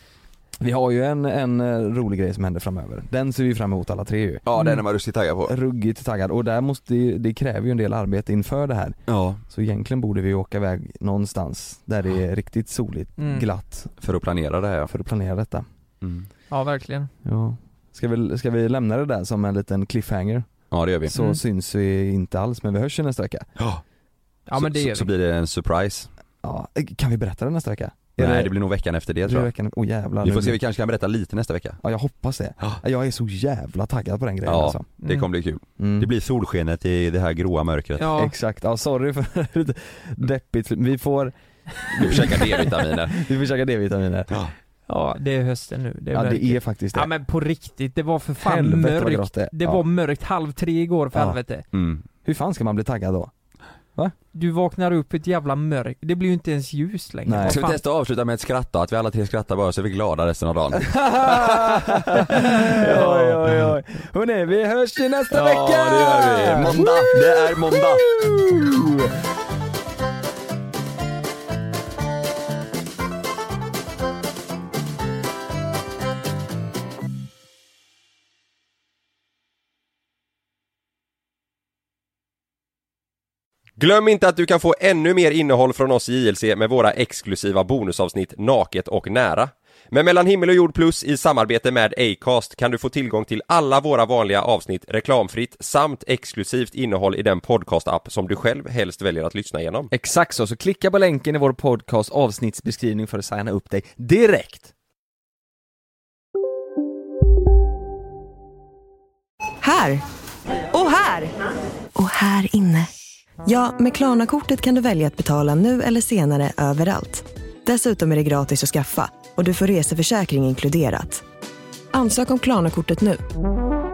Vi har ju en, en eh, rolig grej som händer framöver. Den ser vi fram emot alla tre ju. Ja den är man ruskigt taggad på. Ruggigt taggad och där måste ju, det kräver ju en del arbete inför det här. Ja. Så egentligen borde vi åka iväg någonstans där det är riktigt soligt, Mm. glatt För att planera det här ja. för att planera detta. Mm. ja verkligen. Ja. Ska, vi, ska vi lämna det där som en liten cliffhanger? Ja det gör vi. Så Mm. syns vi inte alls men vi hörs ju nästa vecka. Ja, Ja men det så, gör så, så vi. blir det en surprise. Ja, eh, kan vi berätta det nästa vecka? Är Nej det blir nog veckan efter det det tror jag. veckan? Oh, jävlar, Vi nu får se, blir- vi kanske kan berätta lite nästa vecka. Ja jag hoppas det. Ja. Jag är så jävla taggad på den grejen Ja, alltså. det kommer bli kul. Mm. Det blir solskenet i det här gråa mörkret. Ja, Exakt, ja sorry för ett deppigt, vi får, Vi får käka D-vitaminer. vi får käka D-vitaminer. Ja. ja det är hösten nu. Det är Ja det verkligen- är faktiskt det. Ja men på riktigt, det var för fan Helvete vad grått mörkt. det är. Det, Ja. var mörkt halv tre igår för Ja. helvete. Mm. Hur fan ska man bli taggad då? Du vaknar upp i ett jävla mörk, det blir ju inte ens ljus längre. Nej. Vad Ska vi fan? testa att avsluta med ett skratt då? Att vi alla tre skrattar bara så är vi glada resten av dagen. oj, oj, oj. Hörrni, vi hörs ju nästa Ja, vecka! det gör vi. Måndag. Det är måndag. Woo! Glöm inte att du kan få ännu mer innehåll från oss i JLC med våra exklusiva bonusavsnitt Naket och nära. Med Mellan himmel och jord plus i samarbete med Acast kan du få tillgång till alla våra vanliga avsnitt reklamfritt samt exklusivt innehåll i den podcast-app som du själv helst väljer att lyssna igenom. Exakt så, så klicka på länken i vår podcast avsnittsbeskrivning för att signa upp dig direkt. Här! Och här! Och här inne. Ja, med Klarna-kortet kan du välja att betala nu eller senare överallt. Dessutom är det gratis att skaffa och du får reseförsäkring inkluderat. Ansök om Klarna-kortet nu.